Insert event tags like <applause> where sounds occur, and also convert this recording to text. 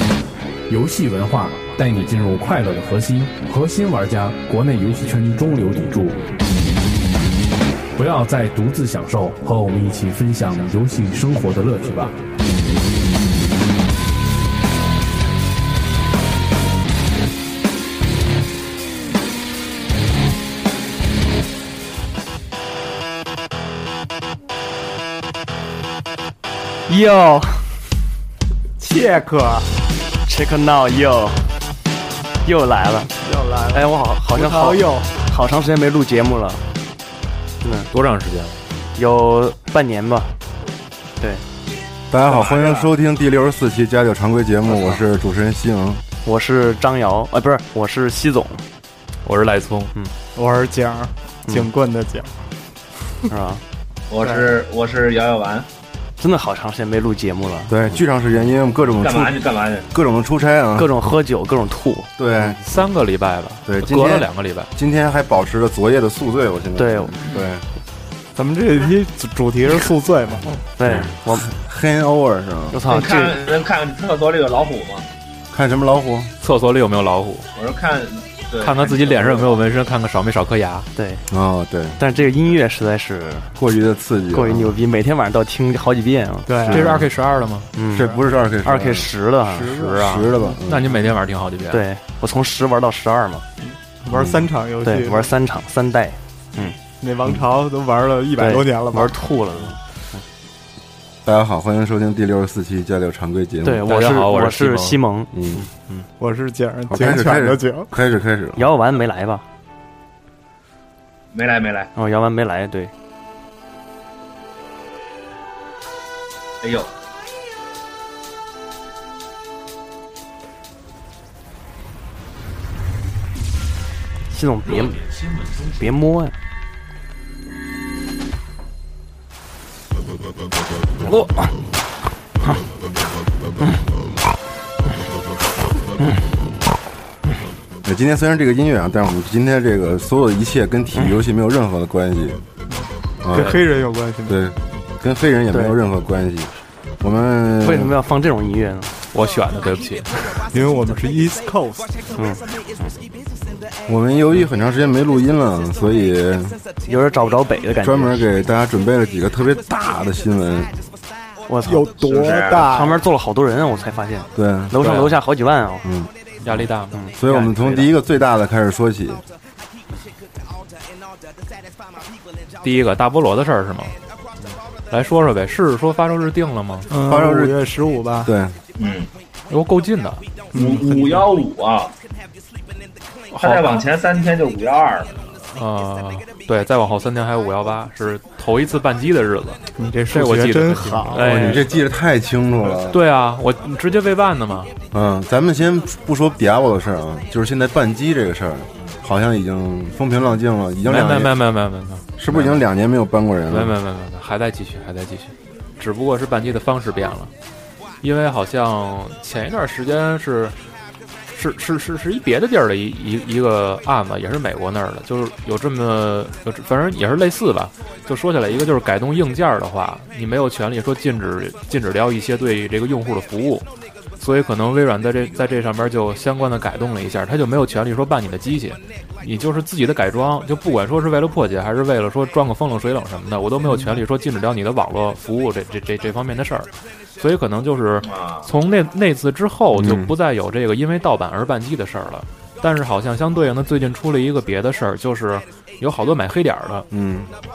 游戏文化带你进入快乐的核心，核心玩家，国内游戏圈中流砥柱。不要再独自享受，和我们一起分享游戏生活的乐趣吧。 Yo，切克，check now yo，又来了。要来了，哎，我好，好像好好友好长时间没录节目了，多长时间了？有半年吧。对，大家好，欢迎收听第六十四期家教常规节目，我是主持人西蒙。我是张瑶，啊，不是，我是西总， <laughs> 我是赖聪，我是景儿，警棍的警，是吧？我是我是瑶瑶丸，真的好长时间没录节目了，对，巨长时间，因为我们各种干出嘛去干嘛去？各种出差啊各，种喝酒，各种吐。对三个礼拜吧，对，今隔了天两个礼拜。今天还保持着昨夜的宿醉，我现在对对咱们这一期主主题是宿醉嘛？对我， ，hangover 是吗？我操，你这看能看看厕所里有老虎吗？看什么老虎？厕所里有没有老虎？我说看，对看看自己脸上有没有纹身，看看少没少颗牙。对，哦，对，但是这个音乐实在是过于的刺激，过于牛，逼，每天晚上都要听好几遍啊。对，这是二 K 十二的吗？嗯，这不是二 K 二 K 十了啊，十啊，十了吧？嗯那你每天晚上听好几遍。，对我从十玩到十二嘛，玩三场游戏，对，玩三场三代，那王朝都玩了一一百多年了吧？玩吐了嗯都。大家好，欢迎收听第六十四期家教常规节目。对，我大是家好我我是是西西蒙，嗯，我是景儿，好警开始开犬的始警，开始开始，姚婉没来吧？没来没来，哦，姚婉没来，对，哎呦，西总别别摸呀、对，今天虽然这个音乐啊，但是我们今天这个所有的一切跟体育游戏没有任何的关系，啊跟，黑人有关系吗？对，跟黑人也没有任何关系。我们嗯为什么要放这种音乐呢？我选的，对不起。嗯因为我们是 East Coast，我们由于很长时间没录音了，所以有点找不着北的感觉。专门给大家准备了几个特别大的新闻。啊我操有，多大？旁边坐了好多人啊，我才发现对，楼上楼下好几万啊、压力大嗯吗？所以我们从第一个最大的开始说起。第一个大菠萝的事儿是吗？来说说呗，是说发售日定了吗？嗯发售日五月十五吧？对，嗯，哟，够近的，五五幺五啊，他再往前三天就五幺二了，呃，对，再往后三天还有五幺八，是头一次办机的日子。你这这数我记学得真很清楚好，哇哎哦你这记得太清楚了。对啊，我直接被办的嘛。嗯，咱们先不说比亚 o 的事儿啊，就是现在扳机这个事儿，好像已经风平浪静了，已经没两没年，没没没没没。是不是已经两年没有搬过人没了？没没没没，还在继续，还在继续，只不过是扳机的方式变了，因为好像前一段时间是是是是是一别的地儿的一一一个案子，也是美国那儿的，就是有这么有这反正也是类似吧。就说起来一个就是改动硬件儿的话，你没有权利说禁止禁止掉一些对这个用户的服务。所以可能微软在这在这上边就相关的改动了一下，它就没有权利说办你的机器，你就是自己的改装，就不管说是为了破解，还是为了说装个风冷水冷什么的，我都没有权利说禁止掉你的网络服务这这这这方面的事儿。所以可能就是啊从那那次之后，就嗯不再有这个因为盗版而办机的事儿了。但是好像相对应的，最近出了一个别的事儿，就是有好多买黑点儿的嗯，